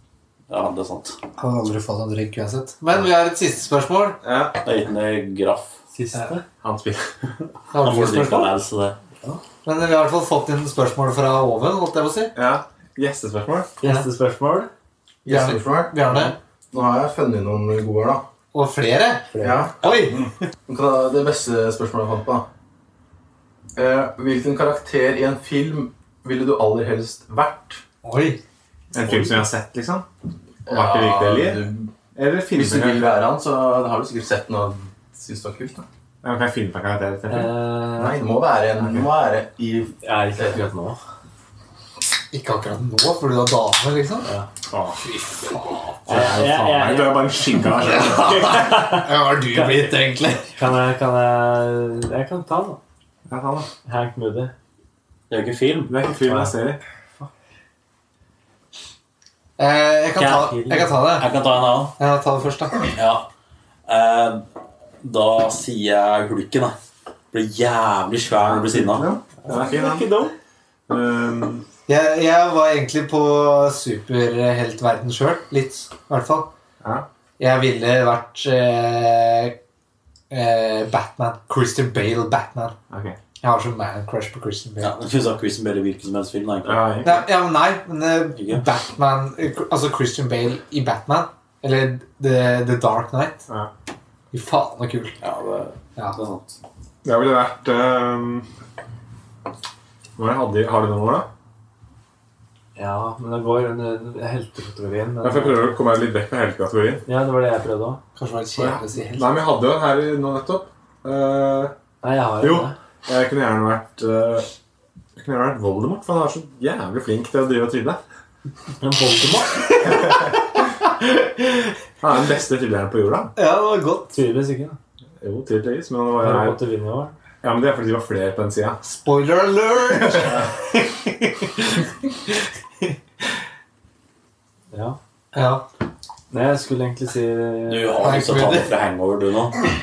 Ja, det er sant. Kan aldri få noen drink uansett. Men vi har et siste spørsmål. Ja, Jeg har gitt den til Graff. Siste? han spiller. Det er Han får alltid drikke spørsmål. av det, så det. Men vi har i hvert fall fått inn spørsmål fra oven, holdt jeg på å si. Ja. Gjestespørsmål? Bjarne, Gjestespørsmål? Gjestespørsmål? Bjarne. Nå har jeg funnet noen gode her, da. Og flere. Ja. Oi! Men hva er Det beste spørsmålet jeg fant på. da? Eh, hvilken karakter i en film ville du aller helst vært? Oi. En film som jeg har sett, liksom? Og vært i virkelig liv? du, Eller Hvis du filmer vil jeg- være han, så har du sikkert sett noe syns du var kult. da. Ja, men Kan jeg filme på karakterer til film? Eh, Nei, det må være en det må være i jeg er ikke akkurat nå. Ikke akkurat nå, for du har dame, liksom. Åh, Jeg, jeg, jeg, Nei, du er bare en skygge av deg selv. Ja, hva har du blitt, egentlig? kan jeg, kan jeg Jeg kan ta den, da. Ja, faen, da. Hank Moody. Det er jo ikke film. Det er ikke film, det er serie. Eh, jeg, kan ta, jeg kan ta det. Jeg kan ta en annen. Ja, ta det først, da. Ja. Eh, da sier jeg hulken, da. Blir jævlig svær når du blir sinna. Ja, den er fin, den. Ikke dum. Um, Jeg, jeg var egentlig på superheltverden sjøl. Litt, i hvert fall. Ja. Jeg ville vært eh, eh, Batman. Christian Bale Batman. ok. Jeg har så man-crush på Christian Bale. Ja, det synes jeg Christian Bale i hvilken som helst film. egentlig. Ja, egentlig. Nei, ja, men nei, men eh, Ikke? Batman Altså Christian Bale i Batman. Eller The, The Dark Knight. Ja. Fy faen, så kult. Ja, det, Ja. det er sant. Jeg ville vært um, hva hadde, de- Har du noen år, da? Ja, men det går under heltekategorien. men- Jeg får prøve å komme meg litt vekk fra heltekategorien. Ja, det var det jeg prøvde òg. Kanskje det var litt Ja. kjedelig å si helt. Nei, men jeg hadde jo den her nå nettopp. Eh, Nei, jeg har Jo. ikke det. jeg kunne gjerne vært eh, Jeg kunne gjerne vært Voldemort, for han er så jævlig flink til å drive og trylle. Men Voldemort? Han er den beste trylleren på jorda. Ja, det var godt. Tydeligvis ikke. da. Jo, tydeligvis, men han var Harry jo Potter vinner i år. Ja, men det er fordi det var flere på den sida. Spoiler alert! Ja. ja. Nei, jeg skulle egentlig si Du har lyst til å ta det fra hangover, du nå.